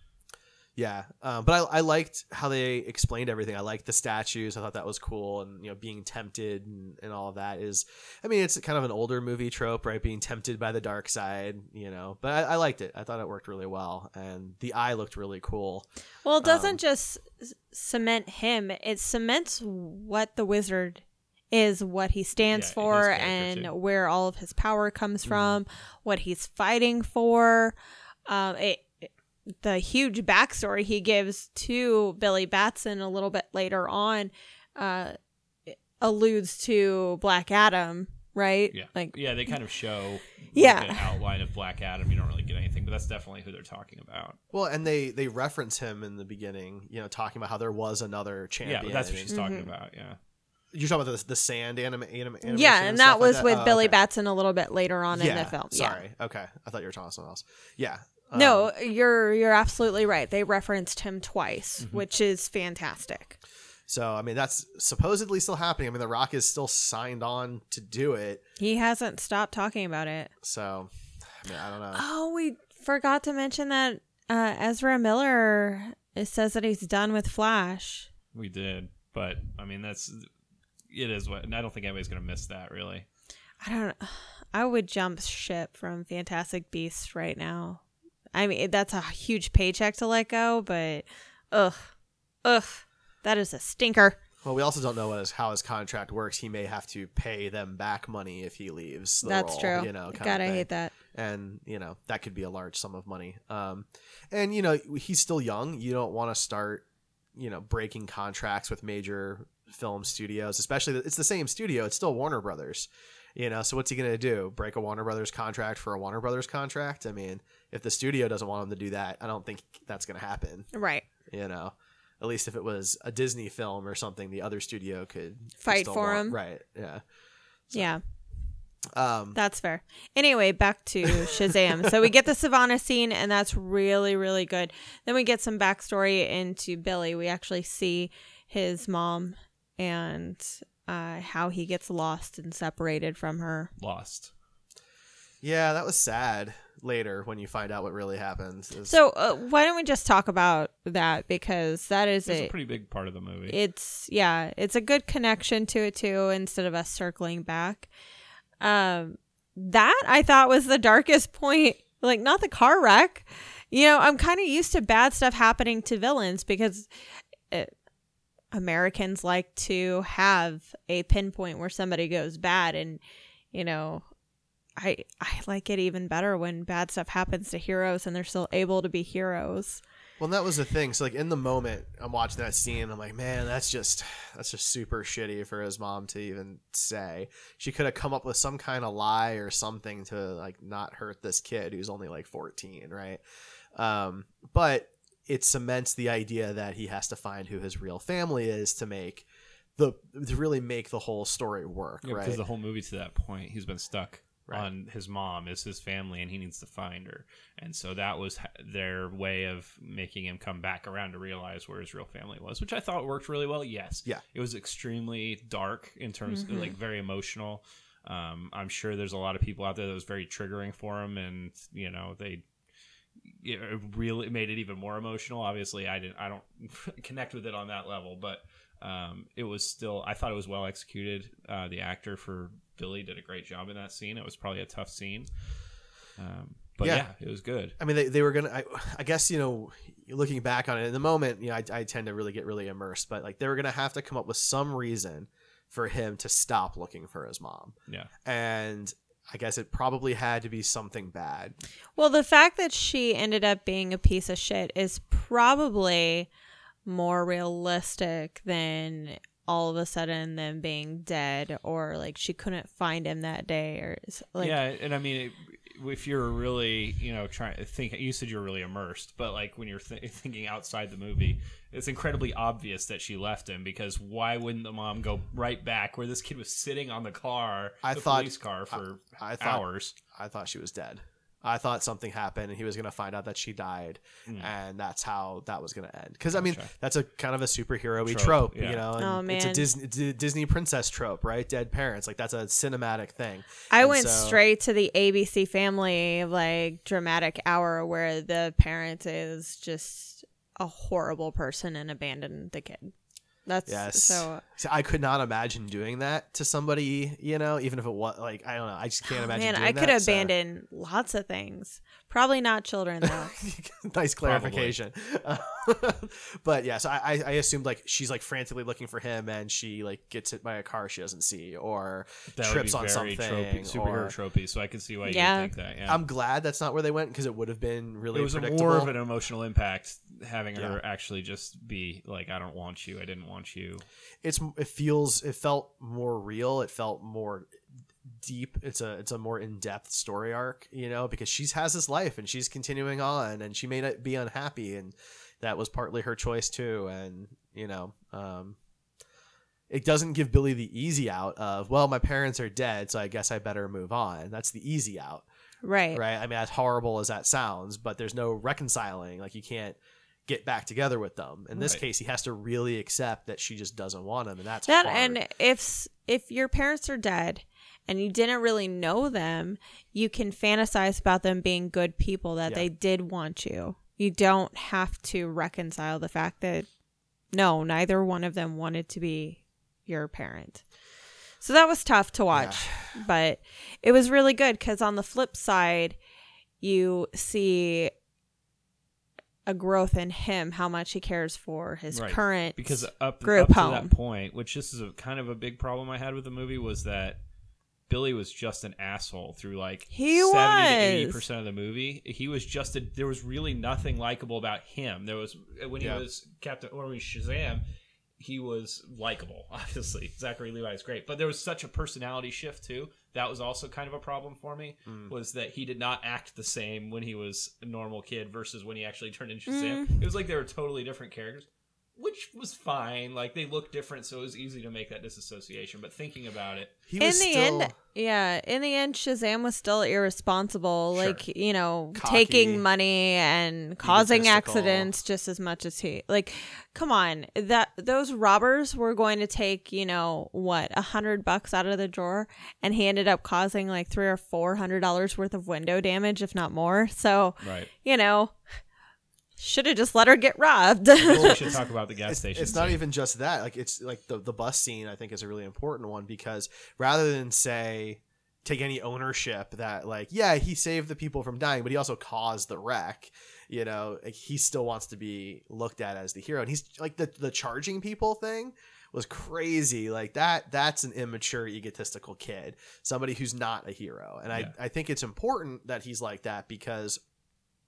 Yeah, um, but I, I liked how they explained everything. I liked the statues. I thought that was cool, and you know, being tempted and, and all of that is. I mean, it's kind of an older movie trope, right? Being tempted by the dark side, you know. But I, I liked it. I thought it worked really well, and the eye looked really cool. Well, it doesn't Um, just s- cement him; it cements what the wizard is, what he stands Yeah, for, and too. where all of his power comes Mm-hmm. from, what he's fighting for. Um, it, it- the huge backstory he gives to Billy Batson a little bit later on uh, alludes to Black Adam, right? Yeah, Like, yeah, they kind of show like, Yeah. an outline of Black Adam. You don't really get anything, but that's definitely who they're talking about. Well, and they they reference him in the beginning, you know, talking about how there was another champion. Yeah, but that's what and- she's talking about. Yeah, You're talking about the, the sand anima, anim, animation. yeah, and stuff that like was with Oh, Billy okay. Batson a little bit later on in the film. Yeah. Sorry. Okay, I thought you were talking about something else. Yeah. No, um, you're you're absolutely right. They referenced him twice, Mm-hmm. which is fantastic. So I mean, that's supposedly still happening. I mean, The Rock is still signed on to do it. He hasn't stopped talking about it. So, I mean, I don't know. Oh, we forgot to mention that uh, Ezra Miller it says that he's done with Flash. we did, but I mean that's it is what, and I don't think anybody's gonna miss that really. I don't. I would jump ship from Fantastic Beasts right now. I mean, that's a huge paycheck to let go, but ugh, ugh, that is a stinker. Well, we also don't know his, how his contract works. He may have to pay them back money if he leaves. The that's role, true. You know, God, I hate that. and you know that could be a large sum of money um and you know he's still young you don't want to start you know breaking contracts with major film studios especially it's the same studio it's still warner brothers you know so what's he gonna do break a warner brothers contract for a warner brothers contract i mean if the studio doesn't want him to do that i don't think that's gonna happen Right. you know at least if it was a disney film or something the other studio could Fight for want- him. right yeah Yeah. Um, That's fair. Anyway, back to Shazam. so we get the Sivana scene, and that's really, really good. Then we get some backstory into Billy. We actually see his mom and uh, how he gets lost and separated from her. Lost. yeah, that was sad. Later, when you find out what really happens, is- So uh, why don't we just talk about that? Because that is a, a pretty big part of the movie. it's yeah it's a good connection to it too instead of us circling back. Um that i thought was the darkest point. Like not the car wreck. You know i'm kind of used to bad stuff happening to villains because it, americans like to have a pinpoint where somebody goes bad and you know i i like it even better when bad stuff happens to heroes and they're still able to be heroes Well, that was the thing. So like in the moment, I'm watching that scene. I'm like, man, that's just that's just super shitty for his mom to even say. She could have come up with some kind of lie or something to like not hurt this kid who's only like 14, right? Um, but it cements the idea that he has to find who his real family is to make the to really make the whole story work, Yeah, right? because the whole movie to that point, he's been stuck Right. on his mom is his family, and he needs to find her. And so that was their way of making him come back around to realize where his real family was, which I thought worked really well. Yes, Yeah. it was extremely dark in terms of like very emotional. Um, I'm sure there's a lot of people out there that was very triggering for him, and you know they it really made it even more emotional. Obviously, I didn't, I don't connect with it on that level, but um, it was still, I thought it was well executed. Uh, the actor for Billy did a great job in that scene. It was probably a tough scene, um, but Yeah. yeah. it was good. I mean, they, they were gonna. I, I guess you know, looking back on it in the moment, you know, I, I tend to really get really immersed. But like, they were gonna have to come up with some reason for him to stop looking for his mom, Yeah, and I guess it probably had to be something bad. Well, the fact that she ended up being a piece of shit is probably more realistic than all of a sudden them being dead or like she couldn't find him that day or like yeah, and I mean, it, if you're really, you know, trying to think, you said you're really immersed, but like when you're th- thinking outside the movie, it's incredibly obvious that she left him because why wouldn't the mom go right back where this kid was sitting on the car, I the thought- police car for I thought hours? I thought she was dead. I thought something happened and he was gonna find out that she died, hmm. and that's how that was gonna end. Because I mean. That's a kind of a superhero-y Trope, trope, yeah. you know. and Oh, it's a man. Disney it's a Disney princess trope, right? Dead parents, like that's a cinematic thing. I And went so- straight to the ABC family like dramatic hour where the parent is just a horrible person and abandoned the kid. That's Yes. so I could not imagine doing that to somebody, you know, even if it was like I don't know. I just can't oh, imagine. Man, I could that, so- abandon lots of things. Probably not children though. nice clarification. but yeah, so I, I I assumed like she's like frantically looking for him, and she like gets hit by a car she doesn't see, or That trips would on very something. tropey, superhero or- tropey, so I can see why Yeah. you would think that. Yeah, I'm glad that's not where they went because it would have been really it was a predictable. more of an emotional impact having Yeah. her actually just be like, "I don't want you. I didn't want you." it's it feels it felt more real. It felt more deep. It's a it's a more in depth story arc, you know, because she has this life and she's continuing on, and she may not be unhappy, and that was partly her choice too. And you know, um, it doesn't give Billy the easy out of well, my parents are dead, so I guess I better move on. That's the easy out, right. right? I mean, as horrible as that sounds, but there's no reconciling. Like you can't get back together with them. In this Right. case, he has to really accept that she just doesn't want him, and that's That hard. and if if your parents are dead and you didn't really know them, you can fantasize about them being good people that Yeah. they did want you. You don't have to reconcile the fact that no, neither one of them wanted to be your parent. So that was tough to watch, but it was really good cuz on the flip side, you see a growth in him, how much he cares for his Right. current because up, group up to that point, which this is a kind of a big problem I had with the movie, was that Billy was just an asshole through like He seventy to was. eighty percent of the movie. He was just a, there was really nothing likable about him. There was when he Yeah. was Captain or when he was Shazam, he was likable. Obviously, Zachary Levi is great, but there was such a personality shift too. That was also kind of a problem for me. Mm. Was that he did not act the same when he was a normal kid versus when he actually turned into Mm. Shazam. It was like they were totally different characters. Which was fine. Like they look different, so it was easy to make that disassociation. But thinking about it, He in the still, end, yeah, in the end, Shazam was still irresponsible. Sure. Like you know, Cocky, taking money and causing accidents just as much as he. Like, come on, that those robbers were going to take you know what a hundred bucks out of the drawer, and he ended up causing like three or four hundred dollars worth of window damage, if not more. So right? you know, should have just let her get robbed. we should talk about the gas it's, station. it's not even just that. Like it's like the the bus scene. I think is a really important one because rather than say take any ownership that like yeah he saved the people from dying, but he also caused the wreck. You know, like, he still wants to be looked at as the hero, and he's like the the charging people thing was crazy like that that's an immature egotistical kid somebody who's not a hero and Yeah. I, I think it's important that he's like that because